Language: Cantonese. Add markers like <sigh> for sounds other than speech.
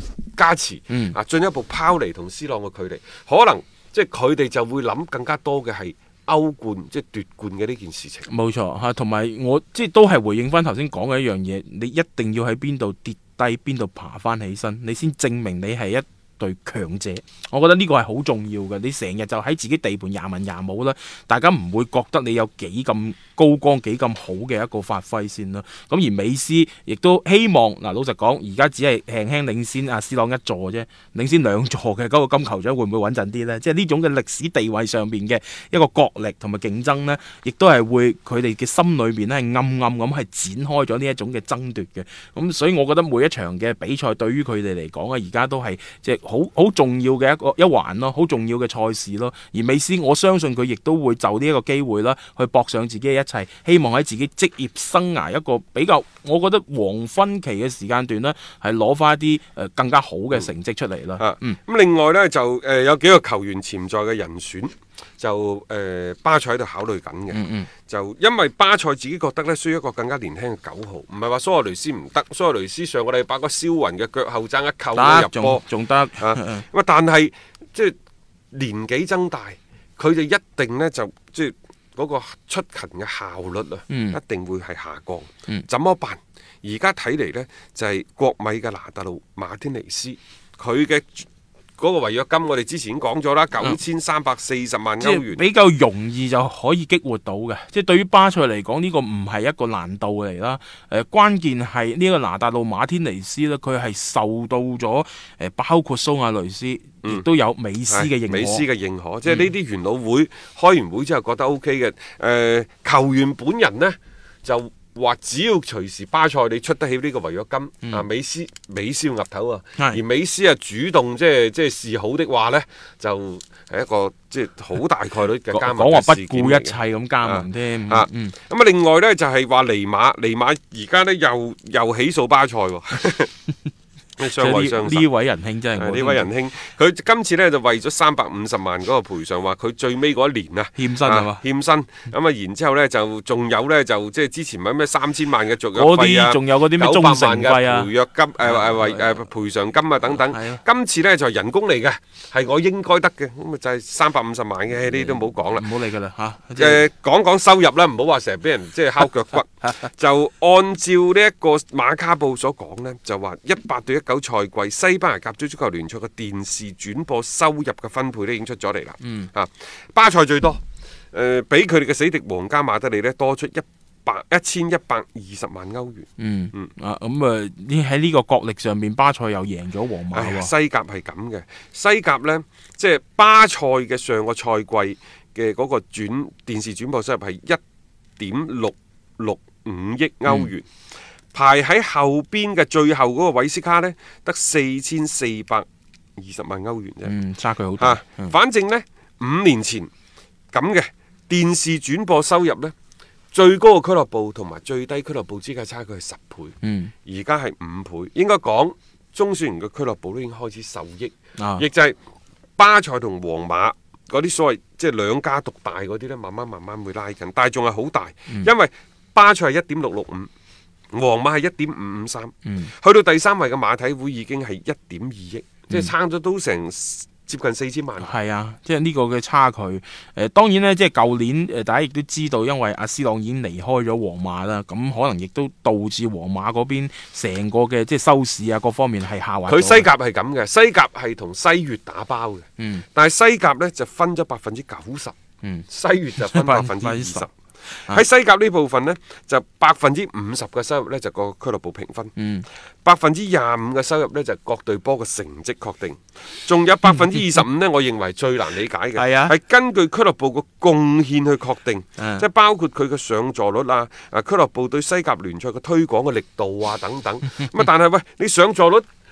加持，嗯啊，進一步拋離同斯朗嘅距離，可能即係佢哋就會諗更加多嘅係歐冠，即係奪冠嘅呢件事情。冇錯嚇，同埋我即係都係回應翻頭先講嘅一樣嘢，你一定要喺邊度跌低，邊度爬翻起身，你先證明你係一隊強者。我覺得呢個係好重要嘅。你成日就喺自己地盤廿文廿武啦，大家唔會覺得你有幾咁高光幾咁好嘅一個發揮先啦。咁而美斯亦都希望嗱，老實講，而家只係輕輕領先阿斯朗一座啫，領先兩座嘅嗰個金球獎會唔會穩陣啲呢？即係呢種嘅歷史地位上邊嘅一個角力同埋競爭呢，亦都係會佢哋嘅心裏邊呢係暗暗咁係展開咗呢一種嘅爭奪嘅。咁所以我覺得每一場嘅比賽對於佢哋嚟講啊，而家都係即係好好重要嘅一個一環咯，好重要嘅賽事咯。而美斯，我相信佢亦都會就呢一個機會啦，去搏上自己嘅一切，希望喺自己職業生涯一個比較，我覺得黃昏期嘅時間段呢，係攞翻一啲誒、呃更加好嘅成績出嚟啦。嗯啊，咁另外呢，就誒、呃有幾個球員潛在嘅人選，就誒、呃巴塞喺度考慮緊嘅。嗯就因為巴塞自己覺得呢，需要一個更加年輕嘅九號，唔係話蘇亞雷斯唔得，蘇亞雷斯上個禮拜個燒雲嘅腳後踭一扣都得入波啊仲。仲得，啊，咁啊，但係即係年紀增大，佢哋一定呢，就即係嗰個出勤嘅效率啊，嗯一定會係下降。怎麼辦？而家睇嚟呢，就係、國米嘅拿特魯馬天尼斯，佢嘅嗰個違約金，我哋之前已經講咗啦，九千三百四十萬即歐係元。比較容易就可以激活到嘅。即係對於巴塞嚟講，呢、個唔係一個難度嚟啦。誒、關鍵係呢個拿達路馬天尼斯咧，佢係受到咗誒、包括蘇亞雷斯，亦都有美斯嘅認可。嗯嗯美斯嘅認可，即係呢啲元老會開完會之後覺得 O K 嘅。誒、呃球員本人呢，就話只要隨時巴塞你出得起呢個違約金，啊美斯美斯要岌頭啊，嗯係而美斯啊主動即係即係示好的話呢，就係一個即係好大概率嘅講加盟講話不嘅事件嚟顧一嘅切咁加盟添。啊，嗯咁啊，另外呢，就係話尼馬，尼馬而家呢又又起訴巴塞 <laughs> 喎， <laughs> 即相愛係相呢殺呢位仁兄真係嗯啊我都呢位仁兄，佢今次呢就為咗三百五十萬嗰個賠償，話佢最尾嗰一年啊，欠薪係嘛啊欠薪咁啊，然之後呢，就仲有呢，就即係之前咪咩三千萬嘅續約嗰啲費啊仲有嗰啲咩900萬忠誠費啊嘅賠約金誒誒為誒賠償金啊等係啊等。今次呢，就係人工嚟嘅，係我應該得嘅，咁啊就係三百五十萬嘅，呢啲都唔好講啦唔。好理㗎啦嚇。即係誒講講收入啦，唔好話成日俾人即係敲 <laughs> 腳骨。就按照呢一個馬卡報所講呢，就話一八到一九賽季西班牙甲組足球聯賽嘅電視轉播收入嘅分配呢已經出咗嚟啦。嗯，啊，巴塞最多，誒、比佢哋嘅死敵皇家馬德里呢多出一百一千一百二十萬歐元。嗯啊咁啊，呢喺呢個角力上面，巴塞又贏咗皇馬哎呀喎。西甲係咁嘅，西甲呢，即係巴塞嘅上個賽季嘅嗰個轉電視轉播收入係一點六六五億歐嗯元，排喺後邊嘅最後嗰個韋斯卡呢，得四千四百二十萬歐元啫。嗯，差距好嚇、大。嗯反正呢，五年前咁嘅電視轉播收入呢，最高嘅俱樂部同埋最低俱樂部之間差距係十倍。嗯，而家係五倍，應該講中小型嘅俱樂部都已經開始受益，啊亦就係巴塞同皇馬嗰啲所謂即係兩家獨大嗰啲呢，慢慢慢慢會拉近，但係仲係好大，因為巴塞係一點六六五，皇馬係一點五五三，去到第三位嘅馬體會已經係一點二億，即係差咗都成接近四千萬。係啊，即係呢個嘅差距。誒、當然咧，即係舊年誒、大家亦都知道，因為阿斯朗已經離開咗皇馬啦，咁可能亦都導致皇馬嗰邊成個嘅即係收視啊各方面係下滑咗佢嘅。西甲係咁嘅，西甲係同西乙打包嘅，嗯但係西甲呢就分咗百分之九十，嗯西乙就分百百分分之之二二十十。喺西甲呢部分呢，就百分之五十嘅收入呢，就個俱樂部平分，嗯百分之廿五嘅收入呢，就各隊波嘅成績確定，仲有百分之二十五呢，我認為最難理解嘅係啊根據俱樂部嘅貢獻去確定，嗯即係包括佢嘅上座率啊，啊俱樂部對西甲聯賽嘅推廣嘅力度啊等 <laughs> 等。咁啊，但係喂，你上座率？